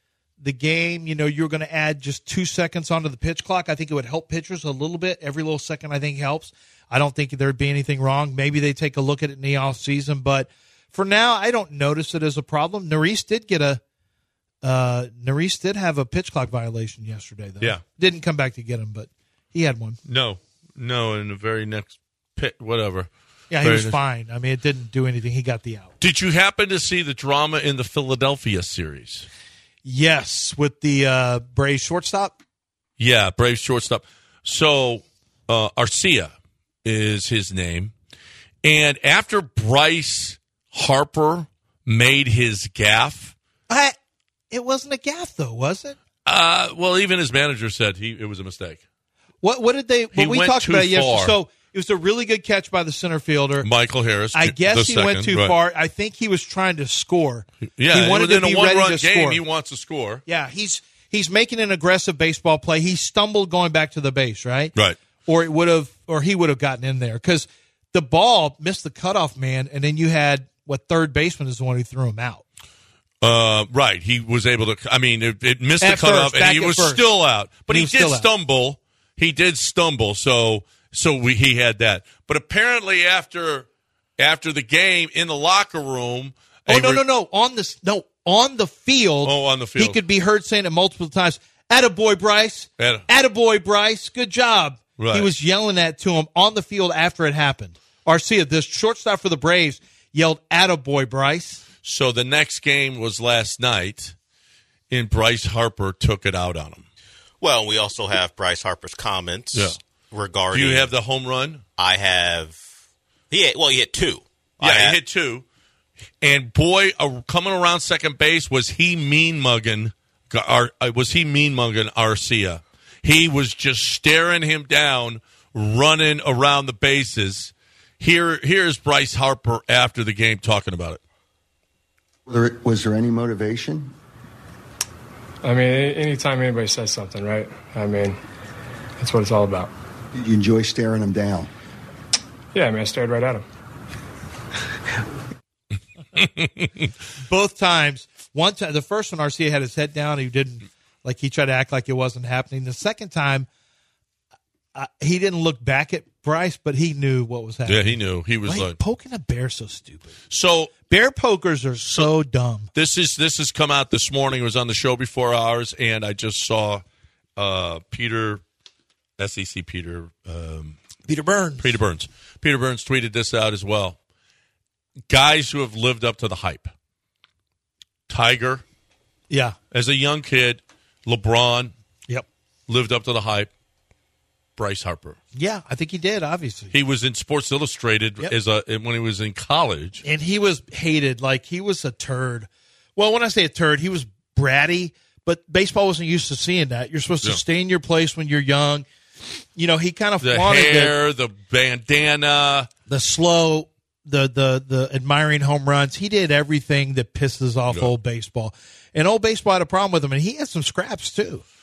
the game, you know, you're going to add just two seconds onto the pitch clock, I think it would help pitchers a little bit. Every little second, I think helps. I don't think there'd be anything wrong. Maybe they take a look at it in the off season, but for now, I don't notice it as a problem. Norris did get a uh, Norris did have a pitch clock violation yesterday, though. Yeah. didn't come back to get him, but he had one. No, no. In the very next pit, whatever. Yeah, he Very was nice. fine. I mean, it didn't do anything. He got the out. Did you happen to see the drama in the Philadelphia series? Yes, with the uh, Braves shortstop. Yeah, Braves shortstop. So uh, Arcia is his name, and after Bryce Harper made his gaffe, I, it wasn't a gaff though, was it? uh, well, even his manager said he it was a mistake. What What did they? He But we went talked too about it yesterday. far. So it was a really good catch by the center fielder. Michael Harris. I the guess he went second, too right. far. I think he was trying to score. Yeah, he wanted in to a be ready to one-run game, score. he wants to score. yeah, he's he's making an aggressive baseball play. He stumbled going back to the base, right? Right. Or it would have, or he would have gotten in there because the ball missed the cutoff man, and then you had what third baseman is the one who threw him out. Uh, right. He was able to. I mean, it, it missed At the cutoff, first, and he back at was first. still out. But He he, was did still out. stumble. He did stumble. So so we, he had that. But apparently, after after the game in the locker room, Oh they no were- no no! On this no on the field. Oh, on the field. He could be heard saying it multiple times. Attaboy, Bryce. Atta- Attaboy, Bryce. Good job. Right. He was yelling that to him on the field after it happened. Arcia, this shortstop for the Braves, yelled Attaboy, Bryce. So the next game was last night, and Bryce Harper took it out on him. Well, we also have Bryce Harper's comments Yeah. Do regarding. you have the home run? I have. He had, well, he had two. Yeah, I had, he hit two. And boy, uh, coming around second base was he mean mugging. Gar- uh, Was he mean mugging Arcia? He was just staring him down, running around the bases. Here, here's Bryce Harper after the game talking about it. There- was there any motivation? I mean, a- anytime anybody says something, right? I mean, that's what it's all about. Did you enjoy staring them down? Yeah, I mean, I stared right at him. Both times. One time, the first one, Arcia had his head down. He didn't like he tried to act like it wasn't happening. The second time, uh, he didn't look back at Bryce, but he knew what was happening. Yeah, he knew he was Why like poking a bear so stupid? so. Bear pokers are so dumb. This is this has come out this morning. It was on the show before ours, and I just saw uh, Peter, SEC Peter um, Peter Burns. Peter Burns. Peter Burns tweeted this out as well. Guys who have lived up to the hype. Tiger, Yeah. as a young kid, LeBron Yep. lived up to the hype. Bryce Harper. Yeah, I think he did. Obviously, He was in Sports Illustrated Yep. as a when he was in college. and he was hated. Like he was a turd. Well, when I say a turd, he was bratty. But baseball wasn't used to seeing that. You're supposed Yeah. to stay in your place when you're young. You know, he kind of The flaunted the, hair, the bandana. the slow, the the the admiring home runs. He did everything that pisses off old baseball, and old baseball had a problem with him. And he had some scraps too.